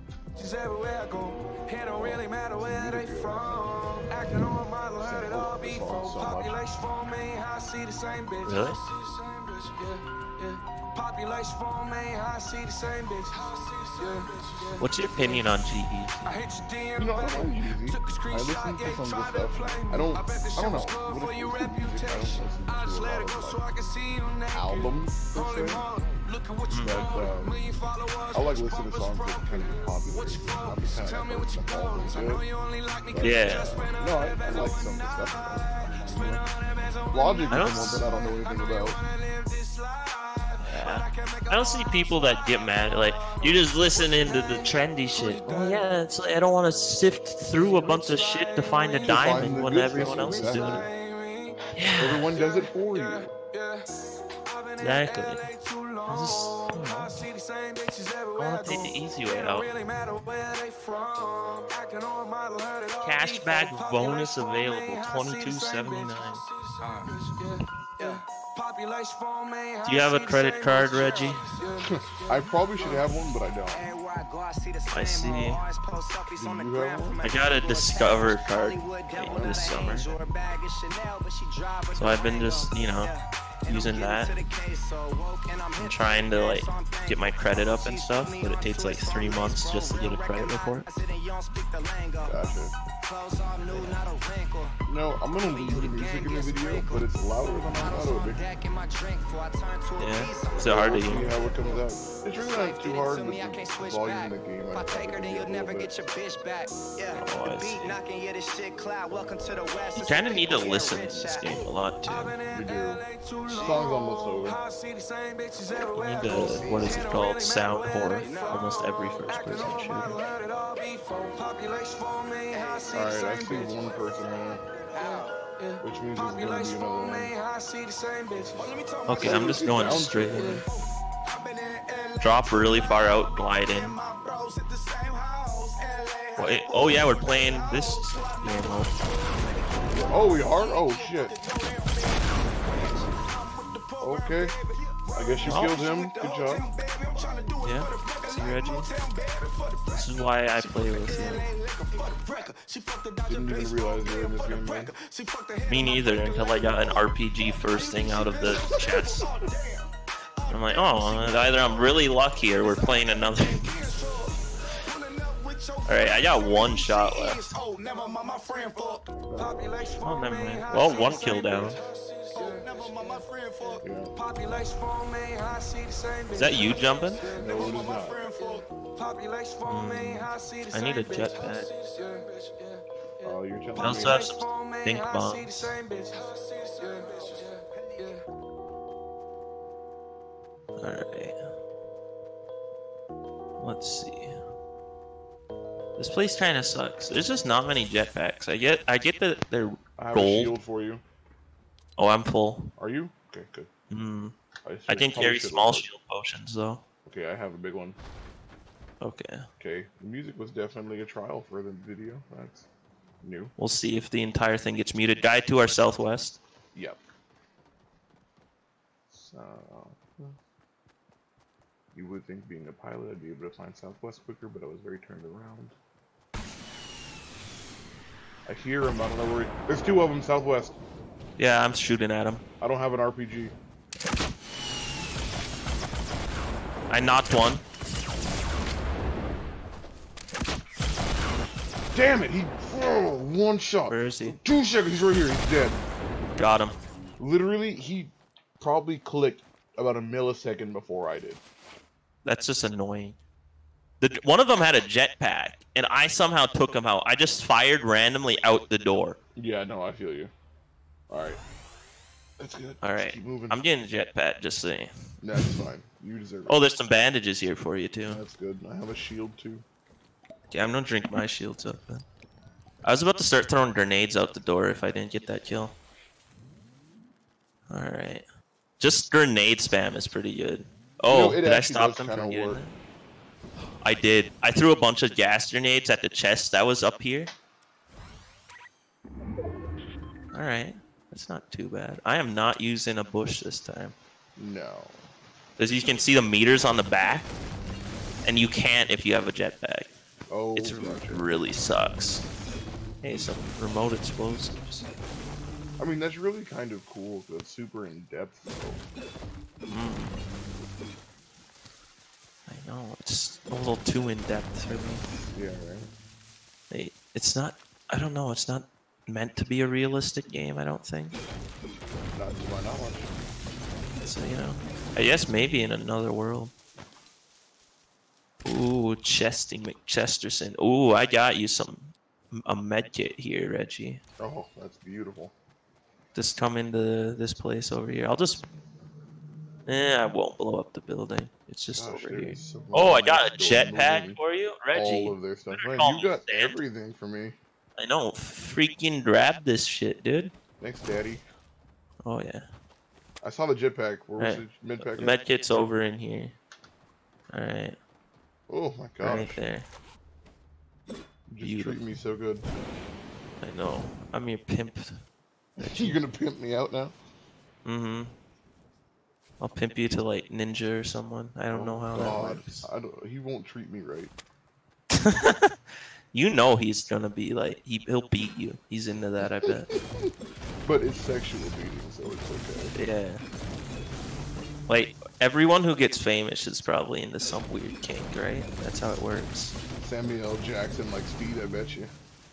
She's everywhere I go. It don't really matter where they from. Acting on a model, heard it all before. Population for me, I see the same bitch. Really? I see the same bitch. Yeah, yeah. Population for me, I see the same bitch. Yeah, yeah. What's your opinion on GE? I hit your DM, You know, I don't like Yeezy. Took a I screenshot, listen to yeah, some of tried the to stuff. I don't, I bet this I don't know. was good When for it your comes to music, I don't listen to a lot of like, I can see you naked. albums, per se. moly, look at what you But, um, I like listening to songs that broke. kind of popular. What you Not the kind of me what you person that goals. I follows know it. you only like me 'cause Yeah. you just spent a No, I, I like some of the stuff. Spent a hundred bands on Logic is the one that I don't know anything about. Live this life. Yeah. I don't see people that get mad like you just listen into the trendy shit. Oh yeah, it's like I don't want to sift through a bunch of shit to find a diamond when everyone else is doing it. Yeah, Everyone does it for you. exactly. I just, I want to take the easy way out. Cashback bonus available, twenty-two seventy-nine. Do you have a credit card, Reggie? I probably should have one, but I don't. I see. Do you have one? I got a Discover card this summer. So I've been just, you know, using that. I'm trying to like get my credit up and stuff, but it takes like three months just to get a credit report. Gotcha. No, I'm gonna leave the music in the video, but it's louder than I thought it would be. Yeah. Is it hard to hear? how it comes out. It's really not too hard, but the volume in the game, I Take her, then you'll never get your bitch back. Yeah, Oh, I the see. beat knocking, yeah, this shit cloud. Welcome to the west. You kind of need to listen to this game a lot too. We do. Song's almost over. You need to, what is it called? Sound horror. Almost every first person shooter. Alright, I see one person there. Which means there's gonna be another one. Okay, I'm just going straight in. Drop really far out, glide in. Wait, oh yeah, we're playing this game. Oh, we are? Oh, shit. Okay. I guess you Oh. killed him. Good job. Yeah, see Reggie? This is why I play with you. Didn't even realize you were in this game, man. Me neither until I got an RPG first thing out of the chest. I'm like, oh, either I'm really lucky or we're playing another. Alright, I got one shot left. Oh, never mind. Well, one kill down. Is that you jumping? No, it is not. I need a jetpack. Oh, you're telling I also me. have some stink bombs. Alright. Let's see. This place kind of sucks. There's just not many jetpacks. I get, I get that they're I have a gold. shield for you. Oh, I'm full. Are you? Okay, good. Hmm. I, I can carry small shield potions though. Okay, I have a big one. Okay. Okay, the music was definitely a trial for the video. That's new. We'll see if the entire thing gets muted. Guy to our southwest. Yep. So, you would think being a pilot I'd be able to find Southwest quicker, but I was very turned around. I hear him. I don't know where. He... There's two of them Southwest. Yeah, I'm shooting at him. I don't have an RPG. I knocked one. Damn it! He oh, one shot. Where is he? Two seconds. He's right here. He's dead. Got him. Literally, he probably clicked about a millisecond before I did. That's just annoying. The, one of them had a jetpack, and I somehow took him out. I just fired randomly out the door. Yeah, no, I feel you. All right. That's good. All Keep moving. I'm getting a jetpack. Just saying. That's fine. You deserve it. Oh, there's some bandages here for you too. That's good. I have a shield too. Yeah, I'm gonna drink my shields up. Then. I was about to start throwing grenades out the door if I didn't get that kill. All right. Just grenade spam is pretty good. Oh, know, did I stop them kinda from getting work. it? I did. I threw a bunch of gas grenades at the chest that was up here. All right, that's not too bad. I am not using a bush this time. No. As you can see the meters on the back, and you can't if you have a jetpack. Oh, It's gotcha. really sucks. Hey, some remote explosives. I mean, that's really kind of cool. it's super in depth, though. Mm. I know it's a little too in depth for me. Yeah, right. It's not. I don't know. It's not meant to be a realistic game. I don't think. Not to my knowledge. So you know, I guess maybe in another world. Ooh, Chesty McChesterson. Ooh, I got you some a medkit here, Reggie. Oh, that's beautiful. Just come into this place over here. I'll just. Eh, I won't blow up the building. It's just Gosh, over here. so Oh, I got a going jetpack for you, Reggie. All of their stuff. better Man, you got everything for me. I know. Freaking grab this shit, dude. Thanks, Daddy. Oh yeah. I saw the jetpack. Where was Right. the med pack? The med kit's over in here. All right, Oh my god. right there. You Beautiful. treat me so good. I know. I'm your pimp. You're gonna pimp me out now? Mm-hmm. I'll pimp you to like ninja or someone. I don't Oh, know how that God. works. I don't, he won't treat me right. You know he's gonna be like he he'll beat you. He's into that, I bet. But it's sexual beating, so it's okay. yeah. Like everyone who gets famous is probably into some weird kink, right? That's how it works. Samuel L. Jackson likes speed, I bet you.